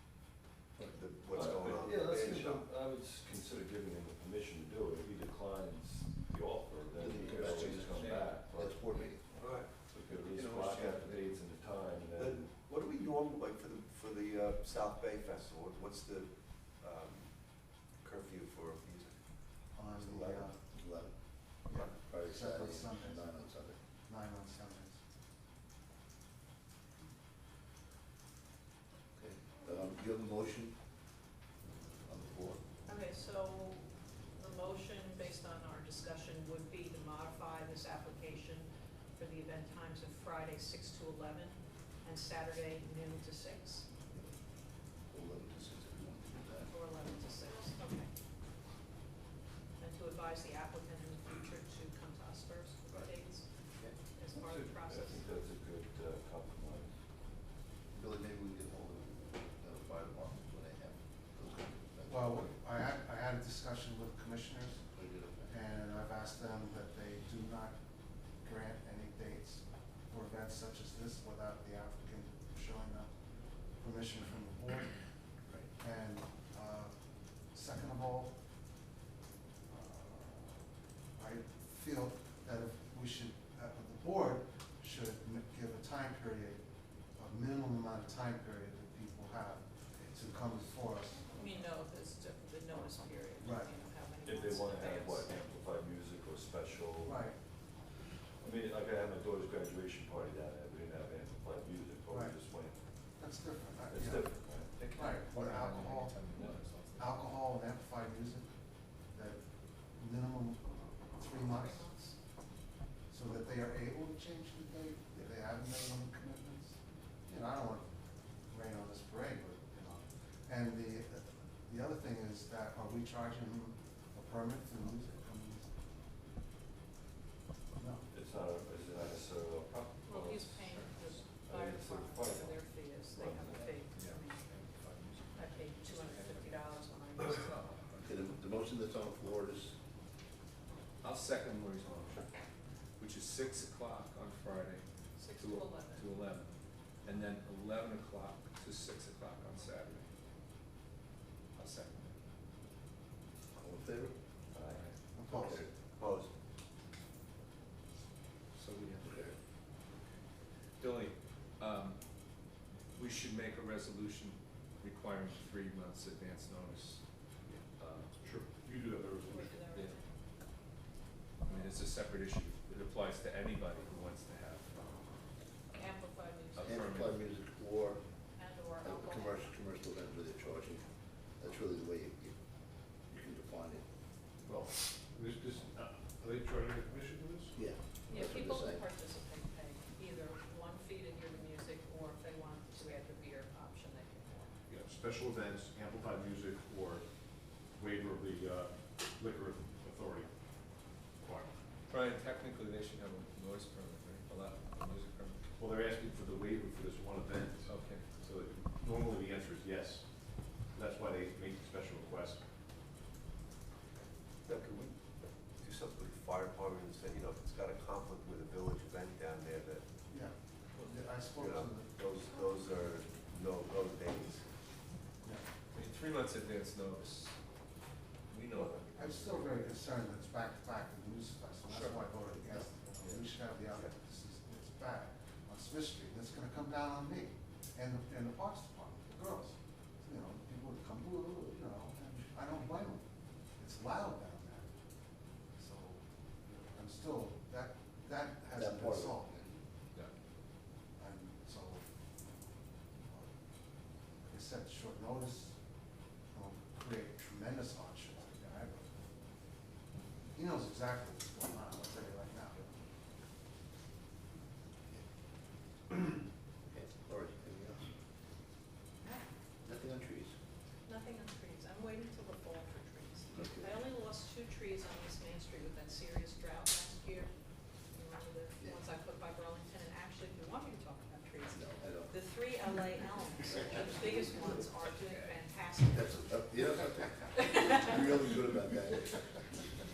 uh, South Bay Festival, what's the um, curfew for music? on It's the, uh, eleven. eleven, Yeah. Friday, Except Saturday, for and Sundays. nine on Sunday. nine on Sundays. Okay, um, do you have a motion on the floor? Okay, so the motion, based on our discussion, would be to modify this application for the event times of Friday, six to eleven, and Saturday, noon to six, Eleven to six, if you want to do that. or eleven to six, okay. And to advise the applicant in the future to come to us first for Right. dates Okay. as part of the I process. think that's a good uh, compromise. Billy, maybe we can hold it, uh, five o'clock when they have. those kind of events. Well, I had, I had a discussion with commissioners, They did okay. and I've asked them that they do not grant any dates for events such as this without the applicant showing up permission from the board. Right. And, uh, second of all, uh, I feel that if we should, that the board should m- give a time period, a minimum amount of time period that people have to come before us. We know this, the notice period, you know, Right. how many months in If they wanna have advance. what, amplified music or special? Right, I mean, like I had my daughter's graduation party down there, we didn't have amplified music, but we Right. just went, that's different. I- it's yeah. different, right? They can- Right, for alcohol. Anytime you want, it's not- Alcohol and amplified music, that minimum three months, Three months. so that they are able to change the date, if they have minimum commitments. You know, I don't want to rain on this parade, but, you know. And the, the other thing is that are we charging them a permit for music? I mean, No. It's not, a- it's not necessarily a problem. Well, he's paying the fire department, so their fee is, they have a fee. I mean, I paid two hundred and fifty dollars when I used to. Okay, the, the motion that's on the floor is, I'll second Lori's motion, which is six o'clock on Friday Six to to eleven. to eleven, and then eleven o'clock to six o'clock on Saturday. I'll second it. all in favor? Aye. Opposed? Opposed? So we have there. Billy, um, we should make a resolution requiring three months advance notice. Uh, Sure, you do have a resolution. Yeah. I mean, it's a separate issue, it applies to anybody who wants to have, Amplified music Amplified music or and or a alcohol. Uh, commercial, commercial event where they're charging, that's really the way you, you you can define it. Well, this, this, uh, are they charging the commission for this? Yeah. Yeah, that's what people they're who saying. participate pay either one fee to hear the music, or if they want to add the beer option, they can. You know, special events, amplified music, or waiver of the uh, liquor authority requirement. Brian, technically, they should have a noise permit, right, a lot, a music permit, Well, they're asking for the waiver for this one event, okay. so normally the answer is yes. That's why they make the special request. Now, can we do something with the fire department and say, you know, if it's got a conflict with a village event down there that, Yeah. I spoke you to know, the, those, those are no-go days. yeah. I mean, three months advance notice, we know that. I'm still very concerned that it's back to back to the news festival, that's why I voted against it. You know, We should have the other, this is, it's back on Smith Street, and it's gonna come down on me and, the- and the parks department, the girls. You know, people would come, "Ooh, ooh," you know, and I don't blame them, it's loud down there. So, you know, I'm still, that, that That hasn't been part of it. solved, Yeah. and so, uh, like I said, short notice will create tremendous hardship on the guy, but he knows exactly what's going on, I'll tell you right now. Okay, all right, anything else? Nothing on trees? Ah, Nothing on trees, I'm waiting till the fall for trees. Okay. I only lost two trees on East Main Street with that serious drought last year. You remember the Yeah. ones I put by Burlington, and actually, if you want me to talk about trees, No, I don't. the three LA elms, the biggest ones are doing fantastic. That's, uh, yeah, I'm really good about that.